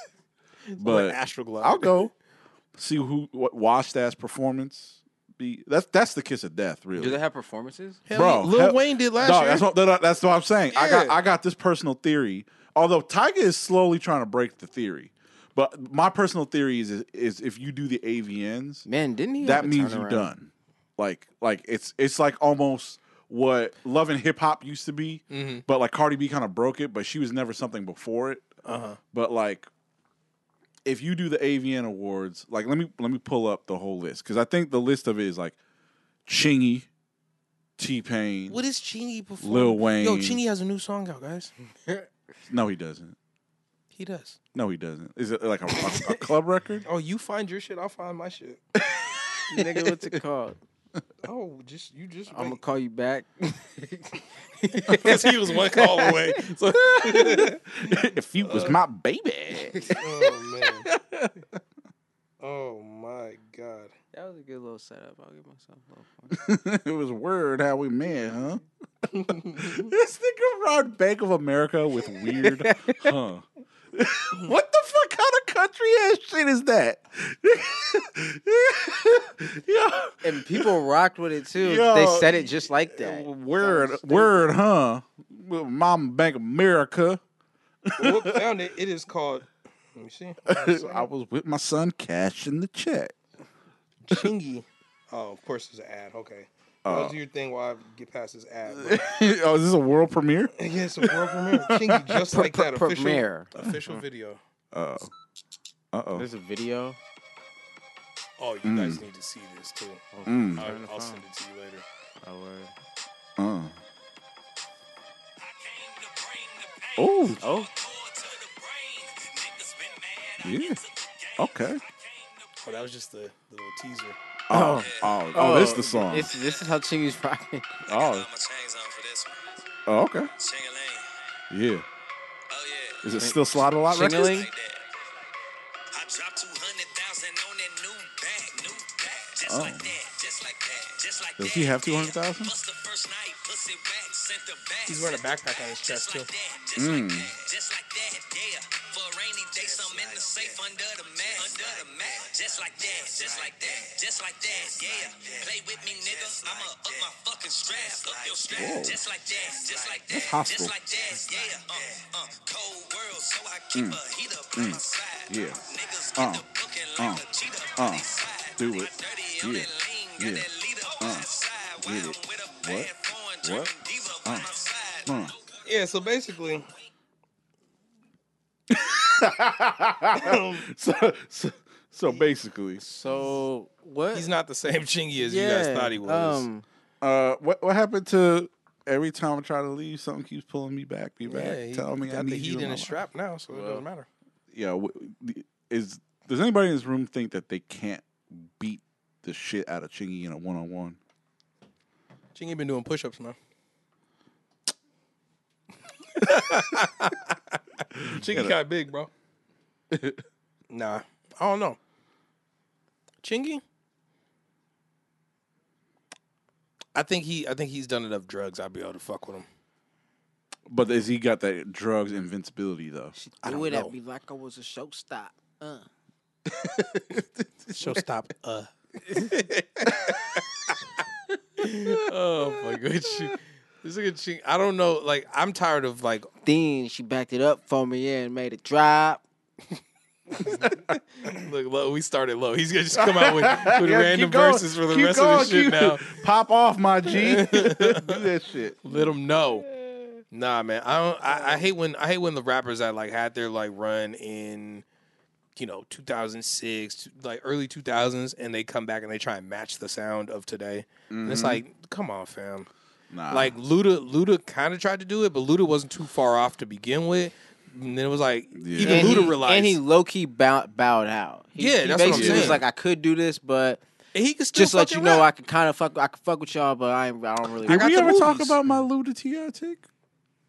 like Astral Glove. I'll go see who what washed ass performance be. That's that's the kiss of death, really. Do they have performances? Hell, Bro, Lil hell- Wayne did last Dog, year. that's what that- that's what I'm saying. I got Yeah. I got this personal theory. Although Tyga is slowly trying to break the theory, but my personal theory is is if you do the AVNs, Man, didn't he? have that a means you're turnaround? done. Like like it's it's like almost what love and hip hop used to be, Mm-hmm. but like Cardi B kind of broke it, but she was never something before it. Uh-huh. But like if you do the AVN awards, like let me let me pull up the whole list because I think the list of it is like Chingy, T Pain. What is Chingy before? Lil Wayne. Yo, Chingy has a new song out, guys. No, he doesn't. He does. No, he doesn't. Is it like a, a, a club record? Oh, you find your shit, I'll find my shit. Nigga, what's it called? Oh, just you just I'm gonna call you back. because he was one call away. So, if you was my baby, oh man. Oh my god. That was a good little setup. I'll give myself a little point. it was word how we met, huh? this nigga run Bank of America with weird, huh? what the fuck kind of country ass shit is that? yeah. And people rocked with it too. Yo, they said it just like that. Word, word, huh? Mom, Bank of America. Whoop found it. It is called. Let me see. I was with my son cashing the check. Chingy. Oh, of course, it's an ad. Okay. I'll Uh. do your thing while I get past this ad. but- oh, is this a world premiere? yeah, it's a world premiere. Chingy, just like that. Pre- Official, premiere. official video. Uh oh. There's a video. Oh, you guys need to see this too. Mm. I'll, I'll send it to you later. Oh, word. Uh. Oh. Oh, Oh. Yeah. Okay. Oh, that was just the, the little teaser. Oh. Oh. Oh. This is the song. This, this is how Chingy's rocking. Oh. Oh. Okay. Yeah. Oh, Is it still slide a lot records? Chingaling. I dropped 200,000 on that new bag, new bag. Just Oh. like that, just like that, just like Does that. he have 200,000? Bust the first night, pussy back, sent the back. He's wearing a sent the backpack on his chest, just like too. that, just Hmm. like that, just like that, yeah. For a rainy day, some in the safe under the mat, under the mat. Just like that, just like that, just like that, yeah. Play with me, nigga. I'ma up my fucking strap, up your strap. Just like that, just like that, hostile. just like that, yeah. Uh, uh, cold world, so I keep a heater by my side. Hmm. Yeah. Niggas Uh, get the booking like a cheetah. uh, they side. do I it. dirty Yeah, on that lean, got yeah, Uh. that lead up on that side. While get I'm it. with a What? bad foreign What? German diva by my side. Uh. Yeah, so basically, so, so, so basically, So what? he's not the same Chingy as you yeah, guys thought he was. Um, uh, what what happened to every time I try to leave, something keeps pulling me back, me back, yeah, he telling me I got need the you heat in in my his life. strap now, so it doesn't matter. Yeah. w- Is does anybody in this room think that they can't beat the shit out of Chingy in a one on one? Chingy been doing push-ups, man. Chingy got big, bro. nah, I don't know. Chingy, I think he, I think he's done enough drugs. I'd be able to fuck with him. But is he got that drugs invincibility though? I Do don't it know. at me like I was a showstop. Uh. Show stop. Uh. oh my god, she, this nigga Ching. I don't know. Like I'm tired of like Then she backed it up for me yeah, and made it drop. Look, low, we started low. He's gonna just come out with, with Yeah, random keep going. verses for the Keep rest going, of this shit keep- now. Pop off, my G. Do that shit. Let him know. Nah, man. I don't. I, I hate when I hate when the rappers that like had their like run in, you know, 2006, like early 2000s, and they come back and they try and match the sound of today. And Mm-hmm. it's like, come on, fam. Ah. Nah. Like Luda, Luda kind of tried to do it, but Luda wasn't too far off to begin with. And then it was like Yeah. even and Luda he, realized And he low key bowed, bowed out. He, Yeah, he that's what I'm basically was saying. like, I could do this, but he, could still just let you fucking know, rap. I could kind of fuck. I could fuck with y'all, but I, ain't, I don't really. I Did got we the ever talk movies. about my Luda Ti take?